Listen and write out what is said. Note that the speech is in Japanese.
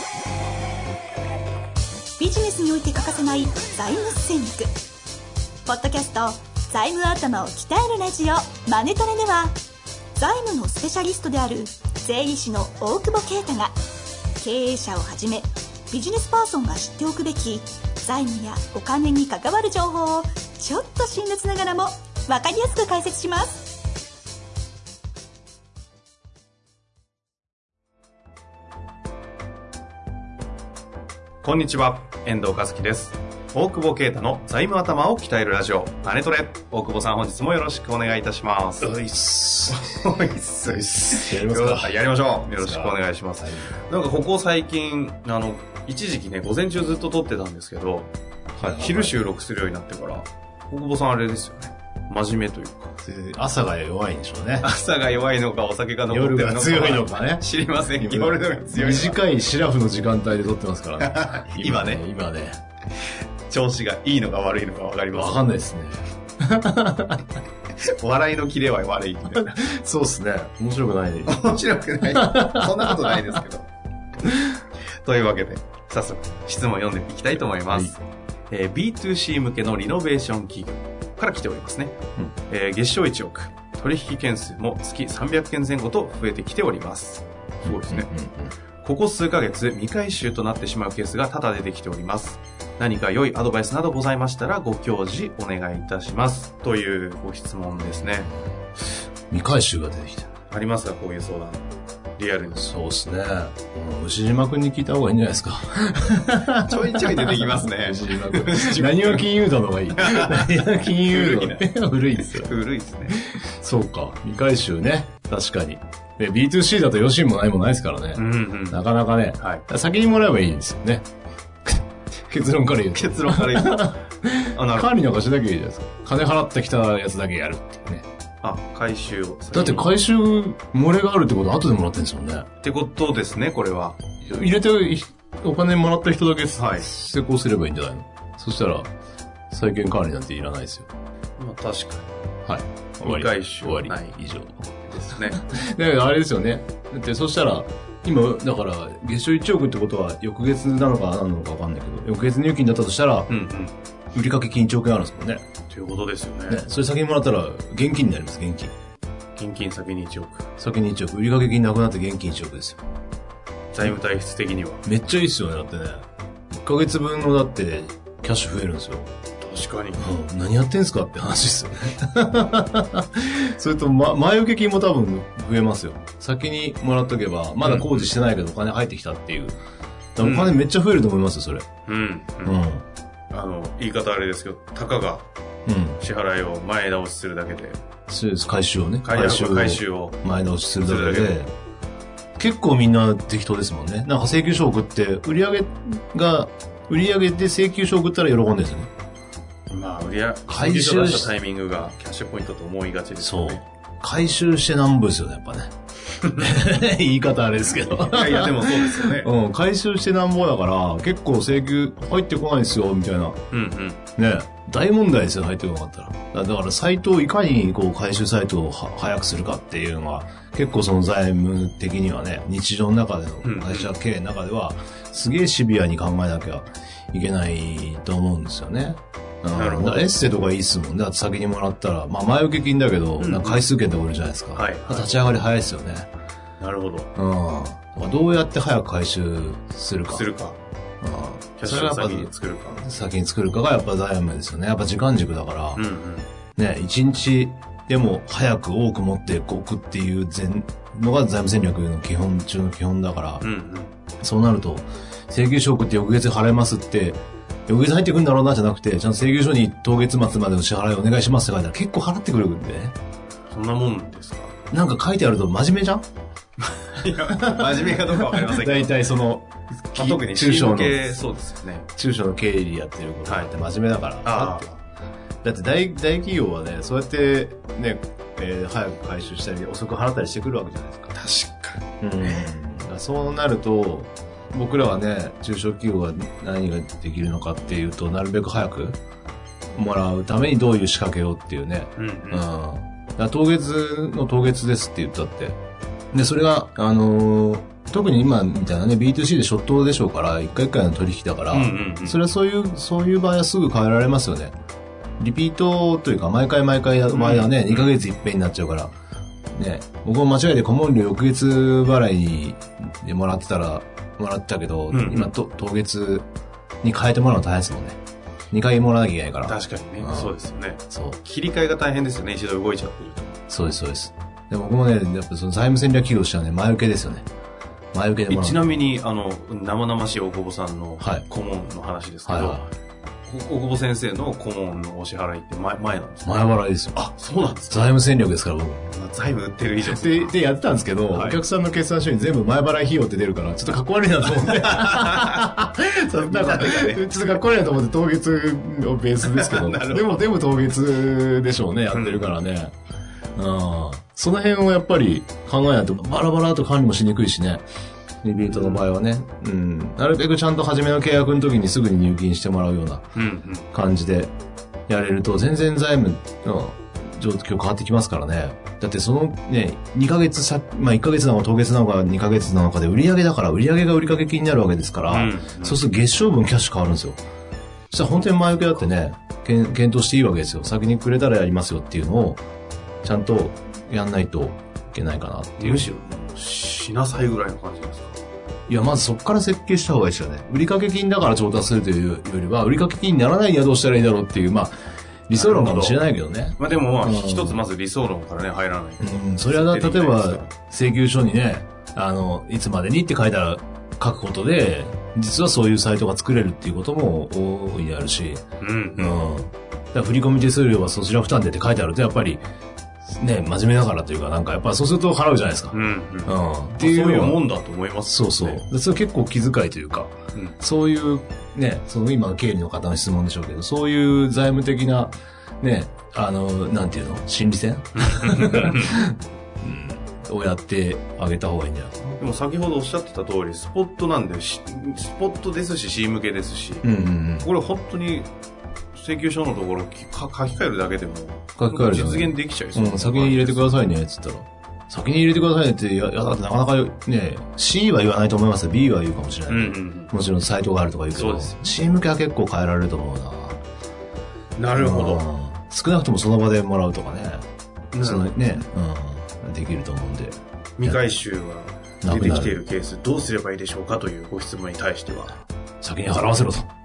ビジネスにおいて欠かせない財務戦略ポッドキャスト「財務頭を鍛えるラジオマネトレ」では財務のスペシャリストである税理士の大久保啓太が経営者をはじめビジネスパーソンが知っておくべき財務やお金に関わる情報をちょっと辛辣ながらも分かりやすく解説しますこんにちは、遠藤和樹です。大久保啓太の財務頭を鍛えるラジオ、マネトレ。大久保さん、本日もよろしくお願いいたします。ういっす。おいっす。やりますよか。やりましょう。よろしくお願いします。なんかここ最近、あの、一時期ね、午前中ずっと撮ってたんですけど、はい昼収録するようになってから、大久保さんあれですよね。真面目というか。朝が弱いんでしょうね。朝が弱いのか、お酒が残って夜るのか。が強いのかね。知りません。夜のが強いのか。。短いシラフの時間帯で撮ってますからね今ね。 今ね。調子がいいのか悪いのかわかりまわせかん。んないですね。笑いのキレは悪いみたいな。そうですね。面白くないね。面白く ない。そんなことないですけど。 というわけで、早速、質問を読んでいきたいと思います。えー B2C 向けのリノベーション企業から来ておりますね。うんえー月賞1億、取引件数も月300件前後と増えてきております。すごいですね。ここ数ヶ月、未回収となってしまうケースが多々出てきております。何か良いアドバイスなどございましたら、ご教示お願いいたします。というご質問ですね。未回収が出てきた。ありますかこういう相談。リアルに。そうですね。うん牛島くんに聞いた方がいいんじゃないですか。ちょいちょい出てきますね。牛島 くん。何は金融道の方がい い。何は金融道。古古いですよ。古いですね。そうか。未回収ね。確かに。で B2C だと余震もないもないですからね。んうんなかなかね。はい。先にもらえばいいんですよね。結論から言うと。結論から言うと。あ、なるほど。管理なんかしなきゃいいじゃないですか。金払ってきたやつだけやるっていうね。あ、回収を。だってっ回収漏れがあるってことは後でもらってんですもんね。てことですね、これは。入れてお金もらった人だけはい施工すればいいんじゃないの、そしたら、債権管理なんていらないですよ。まあ確かはい。終わり。未回収終わり。ない以上。にですね。だからあれですよね。だってそしたら、今、だから、月賞1億ってことは、翌月なのか何なのかわかんないけど、翌月入金だったとしたらう、んうん。売りかけ金1億円あるんですもんね。ということですよねね。、それ先にもらったら、現金になります、現金。現金先に1億。先に1億、売り掛け金なくなって現金1億ですよ。財務体質的には。めっちゃいいっすよね、だってね。1ヶ月分のだって、キャッシュ増えるんですよ。確かに。うん何やってんすかって話ですよね。 それと、ま、前受け金も多分増えますよ。先にもらっとけば、まだ工事してないけどお金入ってきたっていう。だからお金めっちゃ増えると思いますよ、それ。うん。ううんん。うん。あの、言い方あれですけど、たかが支払いを前倒しするだけで、そうです、回収をね。回収回収を。前倒しするだけするで、結構みんな適当ですもんね。なんか請求書送って、売り上げが、売り上げで請求書送ったら喜んでるんですよね。まあ、売り上げ、回収し請求書出したタイミングがキャッシュポイントと思いがちですそようね。。回収してなんぼですよね、やっぱ ね。言い方あれですけど。いやいや、でもそうですよ ね。うん、回収してなんぼだから、結構請求入ってこないですよ、みたいな。うんうん。ね大問題ですよ、入ってこなかったら。だだから、サイトをいかに、こう、回収サイトをは早くするかっていうのは、結構その財務的にはね、日常の中でうんの会社経営の中では、すげえシビアに考えなきゃいけないと思うんですよね。うんなるほどだからエッセとかいいっすもんね。だって先にもらったら、まあ前受け金だけど、うんなんか回数券とか売るじゃないですか。はい立ち上がり早いですよね。なるほど。うん。だからどうやって早く回収するか。するか。うキャッん。シそュれをがやっ先にぱ作るか。先に作るかがやっぱ財務ですよね。やっぱ時間軸だから。うんうん。ね、一日でも早く多く持っていくっていう全のが財務戦略の基本中の基本だから、うんうん。そうなると、請求書送って翌月払いますって、翌月入ってくるんだろうなじゃなくて、ちゃんと請求書に当月末までの支払いお願いしますって書いたら結構払ってくるんでね。そんなもんですかなんか書いてあると真面目じゃんいや、 真面目かどうかわかりませんけ大体その、ど。まあ特に中中小小の系、そうですよね。中小の経理やってることだって真面目だから。ああだって大大企業はね、そうやってね、えー早く回収したり、遅く払ったりしてくるわけじゃないですか。確かに。うん、だからそうなると、僕らはね、中小企業が何ができるのかっていうと、なるべく早くもらうためにどういう仕掛けをっていうね、うんううんん。から当月の当月ですって言ったって。で、それが、あのー特に今みたいなね、B2C で初頭でしょうから、一回一回の取引だから、うんうんうんそれはそういう、そういう場合はすぐ変えられますよね。リピートというか、毎回毎回の場合はね、うん2ヶ月いっぺんになっちゃうから、ね、僕も間違えて顧問料翌月払いでもらってたら、もらったけど、うん今と、当月に変えてもらうの大変ですもんね。2回もらわなきゃいけないから。確かにね、うんそうですよね。そう。切り替えが大変ですよね、一度動いちゃってると。そうです、そうです。で、僕もね、やっぱその財務戦略企業としてはね、前受けですよね。前受けでもえらうちなみに、あの、生々しい大久保さんのはい顧問の話ですけはいど、はこ大久保先生の顧問のお支払いって前前なんですい。ね前払いですよ。あ、そうなんです財務戦略ですから、僕。財務売ってる以上。で、で、やってたんですけど、はいお客さんの決算書に全部前払い費用って出るから、ちょっとかっこ悪いなと思 って。そうなんか、ちょっとかっこ悪いなと思って、当月をベースですけ ど、なるほどでも、でも当月でしょうね、やってるからね。うん。その辺をやっぱり考えないと、バラバラと管理もしにくいしね。リピートの場合はね。うん。なるべくちゃんと初めの契約の時にすぐに入金してもらうようなうんうん。感じでやれると、全然財務の状況変わってきますからね。だってそのね、2ヶ月さ、まあ1ヶ月なのか当月なのか2ヶ月なのかで売上だから、売上が売掛金になるわけですから、うんうんそうすると月賞分キャッシュ変わるんですよ。そしたら本当に前受けだってね、けん検討していいわけですよ。先にくれたらやりますよっていうのを、ちゃんとやんないといけないかなっていうむ。しろ、しなさいぐらいの感じですか。いや、まずそこから設計した方がいいですよね。売掛金だから調達するというよりは、売掛金にならないにはどうしたらいいだろうっていう、まあ、理想論かもしれないけどね。まあでもまあ、うん一つまず理想論からね、入らないと。うん、それは例え設定できないばで、請求書にね、あの、いつまでにって書いたら書くことで、実はそういうサイトが作れるっていうことも大いにあるし、うんう。ん。だから振込手数料はそちら負担でって書いてあると、やっぱり、ね、真面目ながらというか、なんかやっぱそうすると払うじゃないですかう。んうん。うまあん。ってそういういうのはもんだと思います。そうそう。でそれ結構気遣いというか、うんそういう、ね、その今の経理の方の質問でしょうけど、そういう財務的な、ね、あの、なんていうの、心理戦、うん、をやってあげた方がいいんじゃないかな。でも先ほどおっしゃってた通り、スポットなんで、しスポットですし、C 向けですし、うんうんうん。これ本当に請求書のところきか書き換えるだけでも、書き換えるじゃ実ない現できちゃいそうう、ん、先に入れてくださいね、つったら。先に入れてくださいねって、いや、いやだってなかなかね、C は言わないと思いますよ B は言うかもしれない。うんうんもちろんサイトがあるとか言うけそうどです、 C 向けは結構変えられると思うな。うん。なるほうんど。。少なくともその場でもらうとかね。なそるほのどね、うん、できると思うんで。未回収は出てきているケース、どうすればいいでしょうかというご質問に対しては、先に払わせろと。